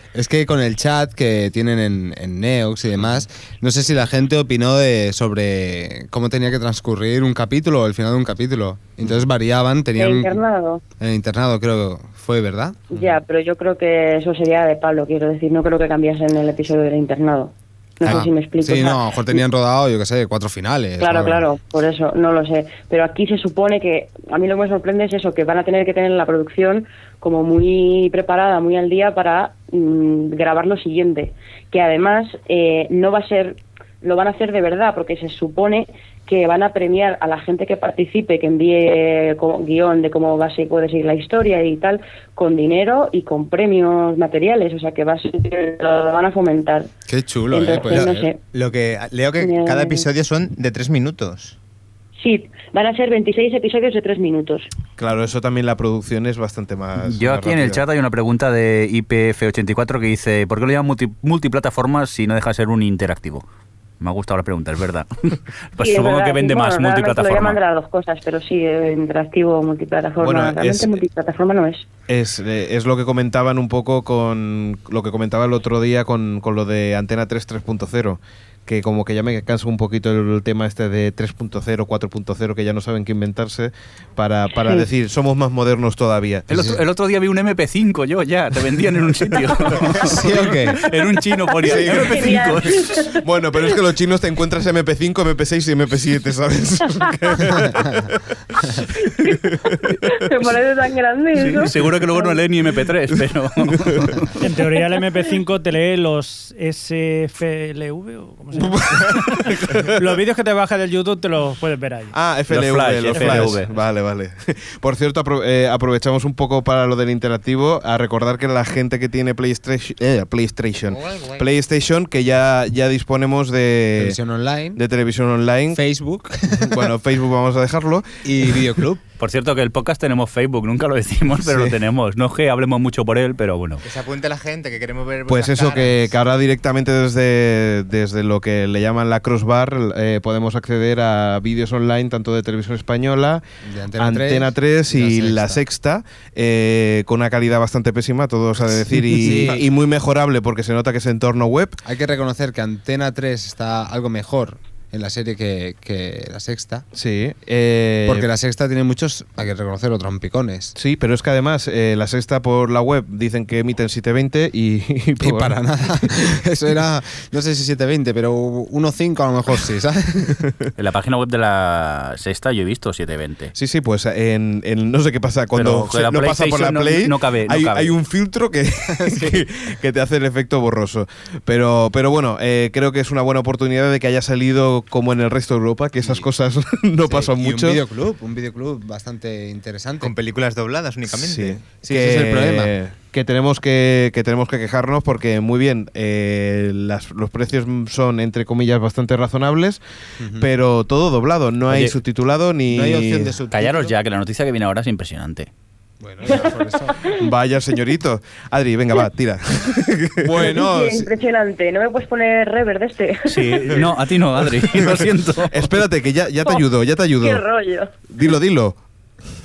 Es que con el chat que tienen en, en Neox y demás, no sé si la gente opinó de- sobre cómo tenía que transcurrir un capítulo o el final de un capítulo. Entonces variaban, de tenían... internado. En el internado creo que fue, ¿verdad? Ya, pero yo creo que eso sería de Pablo, quiero decir, no creo que cambiasen el episodio del internado. No Ah, sé si me explico. Sí, o sea, no, a lo mejor tenían rodado, yo qué sé, cuatro finales. Claro, o algo. claro, por eso, no lo sé. Pero aquí se supone que, a mí lo que me sorprende es eso, que van a tener que tener la producción como muy preparada, muy al día para mm, grabar lo siguiente. Que además eh, no va a ser, lo van a hacer de verdad, porque se supone que van a premiar a la gente que participe, que envíe eh, co- guión de cómo va a ser, puede seguir la historia y tal, con dinero y con premios materiales. O sea, que va a ser- lo van a fomentar. Qué chulo, ¿eh? Entonces, Pues, no sé. Lo que leo que Ya, ya, cada ya. episodio son de tres minutos. Sí, van a ser 26 episodios de 3 minutos. Claro, eso también la producción es bastante más. Yo más aquí en el rápida. chat hay una pregunta de IPF84 que dice, ¿por qué lo llaman multi- multiplataforma si no deja de ser un interactivo? Me ha gustado la pregunta, es verdad. pues Sí, es supongo verdad, que vende sí, más bueno, realmente Lo llaman de multiplataforma. las dos cosas, pero sí, eh, interactivo, multiplataforma. Bueno, realmente es- multiplataforma no es. Es, eh, es lo que comentaban un poco con lo que comentaba el otro día con, con lo de Antena 3 3.0, que como que ya me canso un poquito el, tema este de 3.0, 4.0, que ya no saben qué inventarse, para, para Sí. decir, somos más modernos todavía. El otro, el otro día vi un MP5 yo ya, te vendían en un sitio. ¿Sí o qué? en un chino ponía Sí. MP5. Bueno, pero es que los chinos te encuentras MP5, MP6 y MP7, ¿sabes? Me parece tan grande eso. Sí, seguro que luego no lee ni MP3, pero... En teoría el MP5 te lee los SFLV o cómo se llama. los vídeos que te bajas del YouTube te los puedes ver ahí. Ah, FLV, Los flash, los FLV. flash. Vale, vale. Por cierto, apro- eh, aprovechamos un poco para lo del interactivo a recordar que la gente que tiene PlayStation, eh, PlayStation, PlayStation que ya, ya disponemos de, Televisión Eh, online, de televisión online. Facebook bueno, Facebook vamos a dejarlo. y videoclub. Por cierto, que el podcast tenemos Facebook, nunca lo decimos, pero lo tenemos. No es que hablemos mucho por él, pero bueno. Que se apunte la gente, que queremos ver. Pues eso, que, que ahora directamente desde, desde lo que le llaman la crossbar eh, podemos acceder a vídeos online tanto de televisión española, De Antena, 3, y La Sexta, eh, con una calidad bastante pésima, todos a decir, Sí. y, y muy mejorable porque se nota que es entorno web. Hay que reconocer que Antena 3 está algo mejor en la serie que, que la sexta. Sí. eh, Porque la sexta tiene muchos, hay que reconocerlo, trompicones. Sí, pero es que además eh, la sexta por la web dicen que emiten 720 y, Y para nada. Eso era, no sé si 720, pero 1.5 a lo mejor sí, ¿sabes? En la página web de la sexta yo he visto 720. Sí, sí, pues en, en- no sé qué pasa cuando Pero con la lo pasa por la PlayStation no- Play. no cabe, no hay, cabe. hay un filtro que, que, que te hace el efecto borroso. Pero, pero bueno, eh, creo que es una buena oportunidad de que haya salido como en el resto de Europa, que esas cosas no pasan y mucho. Un videoclub, un videoclub bastante interesante. Con películas dobladas únicamente. Sí, ese es el problema. Que tenemos que, que tenemos que quejarnos porque, muy bien, eh, las- los precios son, entre comillas, bastante razonables, pero todo doblado. No hay Oye, subtitulado ni. no hay opción de subtítulo. Callaros ya, que la noticia que viene ahora es impresionante. Bueno, ya, por eso. Vaya, señorito. Adri, venga, va, tira. bueno, Qué impresionante. No me puedes poner rever de este. Sí, no, a ti no, Adri, lo siento. Espérate, que ya, ya te ayudo, ya te ayudo. Oh, Qué rollo. Dilo, dilo.